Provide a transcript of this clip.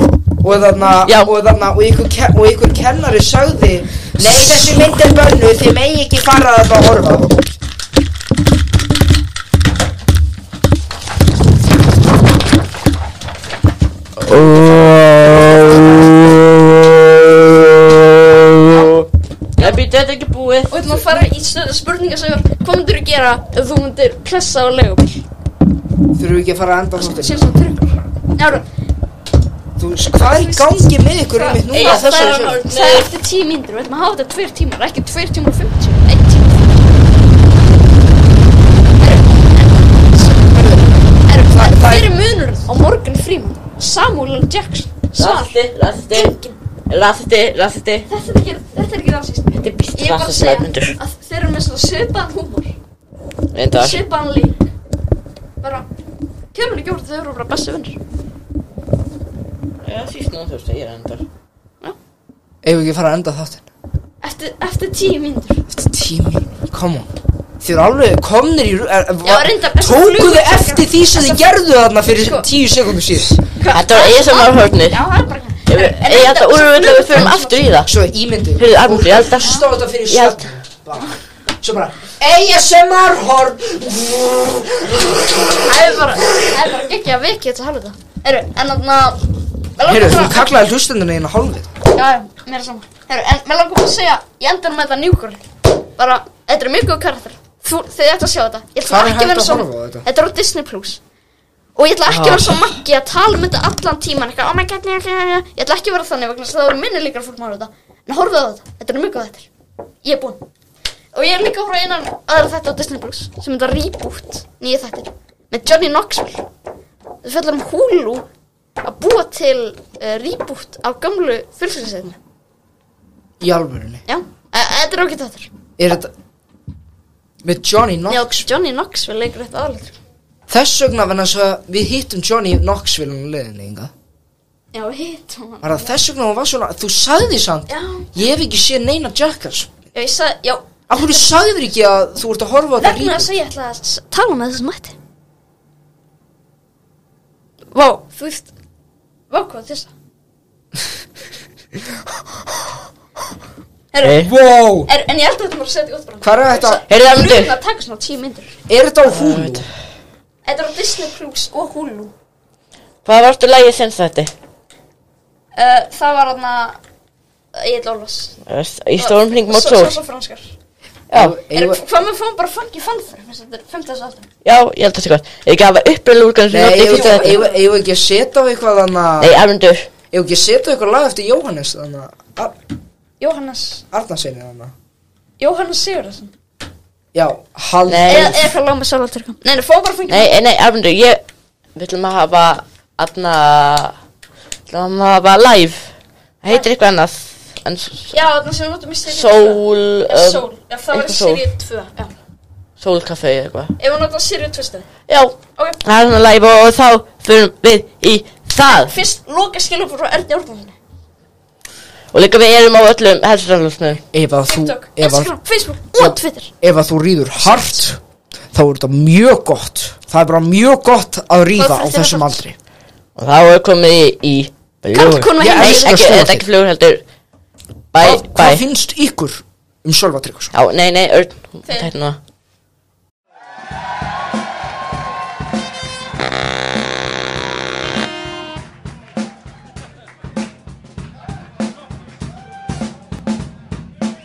þarna, og þarna, og ykkur, ke og ykkur kennari sagði Nei, þessi mynd er bönnu, þið megi ekki fara að þetta að horfa Nei, býttu, þetta er ekki búið. Og þetta maður fara í spurningasögur. Hvað myndir þú gera ef þú myndir klessa á legubíl? Þurfum við ekki að fara að enda þáttir Sér svo tryggur. Járu, Þú veist, hvað er í gangi með ykkur einmitt núna á Það þessari er- sögu? það er eftir tíu mínútur, við ætlum að hafa þetta tveir tímar, ekki tveir tímar og 50, einn tíma Erum það, hver er munurinn á Morgan Freeman, Samuel L. Jackson, svar? Rasti, rasti Rasti, rasti Þetta er ekki, þetta er ekki rasist. Þetta er býst Ég er bara að rasti segja nefndur að þeir eru með svona svipaðan húmor, Reyndar svipaðan lík, bara, kemur ekki úr þau eru bara bestu vinnir. Já, síst nú þú segir reyndar Eigum við ekki að fara að enda þáttinn? Eftir, eftir tíu mínútur. Eftir tími, come on Þið eru alveg komnir í ru- er- er- Já, reyndar, þessar Tókuðu flugurnar- eftir því sem þið gerðu þarna fyrir tíu sekundum síðan Þetta var Eyja sem var horfnir Já, það er bara Ég held að úrvöldu við förum aftur í það Svo ímyndu Hörðu, Arnúndur, ég held að Stóð þetta fyrir Ég held- stafn Svo bara ASMR horn Það er bara, það er bara ekki að vekja þetta halvita. Eru, en þarna, mér Heyrðu, langar þú bara, kallaði hlustendina eina hálfið já, já, mér er sama. Eru, en mér langar bara að segja, ég endar með þetta njúkur. Bara, þetta er mjög góð karakter. Þú, þið ætti að sjá þetta. Ég ætla Hvar er ekki að hægt vera að svo, horfa á þetta? þetta er á Disney Plus. Og ég ætla ekki að Já. vera svo maggi að tala um þetta allan tíman, eitthvað, oh my god, njá, njá, njá. Ég ætla ekki að vera þannig vegna þess að það eru minni líkar fólk maður þetta. En horfið á þetta, þetta er mjög góð þetta. Ég er búinn. Og ég er líka að horfa á einan aðra þetta á Disney Plus, sem þetta reboot, nýja þættir, með Johnny Knoxville. Við fjallar um Hulu að búa til uh, reboot af gamlu fullsinsæðinu. Í alvörunni Já, e- þetta er ágætt þáttur. Er þetta Með Johnny Knox Já, Johnny Knoxville leikur eitt aðalega. Þess vegna vegna svo að við hittum Johnny Knoxville um leiðinni inga Já, hitt hún. Var það þess vegna hún var svona Þú sagði samt Já, Ég hef ekki séð neina Jackass já, ég sagði, já, Af hverju sagðir ekki að þú ert að horfa á þetta vegna þess að ég ætla að s- tala um- með þessum mætti. Vá, þú veist, vá hvað þess að. Herru, Eh? Vá. er, en ég held að þetta var að setja í útbrand. Hvar er þetta? Heyrðu, það Heyrðu, Arnaldur. myndir. Það taka svona tíu myndir. Er þetta á Hulu? Þetta er á Disney Plus og Hulu. Hvað varstu lægið sinns þetta? Uh, það var hann að Ég ætla Ólafs Eh, Í stórum hring mót sól Svo franskar Já, er, Hvað með fáum bara funky fun þar Þetta er 15. aldar já, ég held að það sé gott Ég gaf að upprölu úrgann sem Nei, notið eigum fyrst að eigum- þetta eigum við ekki að setja á eitthvað þannig að Nei, Arnundur Eigum við ekki að setja á eitthvað lag eftir Jóhannes þannig að Ar Jóhannes Arnarsinni þannig að Jóhannes Sigurðarsson Já, hald Eða eða eitthvað lág með sálatörkum Nei, nei, fáum bara funky Nei, eh, nei, Arnundur, ég Við ætlum að hafa Aðna Við ætlum að hafa live Það heitir eitthvað annað En s- Já, þannig sem við notum í serið Sól, um, Sól Já, það var eitthvað í sól. serið 2 Já sólkafé eða eitthvað Ef við notum serið 2 stið Já Ok Það er svona live og, og þá Förum við í það Fyrst loka skilabur frá Erni Árnarssoni Og líka við erum á öllum helstraflöfsmiðum Ef að þú TikTok, ef að- Instagram, Facebook og Twitter Ef að þú rýður hart Þá er þetta mjög gott Það er bara mjög gott að rýða á Hvað er þessum aldri Og þá er komið í, í Karl, komum við Nei, heim. Ég hérna elska ekki, stóra þetta er ekki flugur heldur Bæ, Hvað- bæ Hvað finnst ykkur um Sölva Tryggvason? Já, nei, nei, Örn, tækna það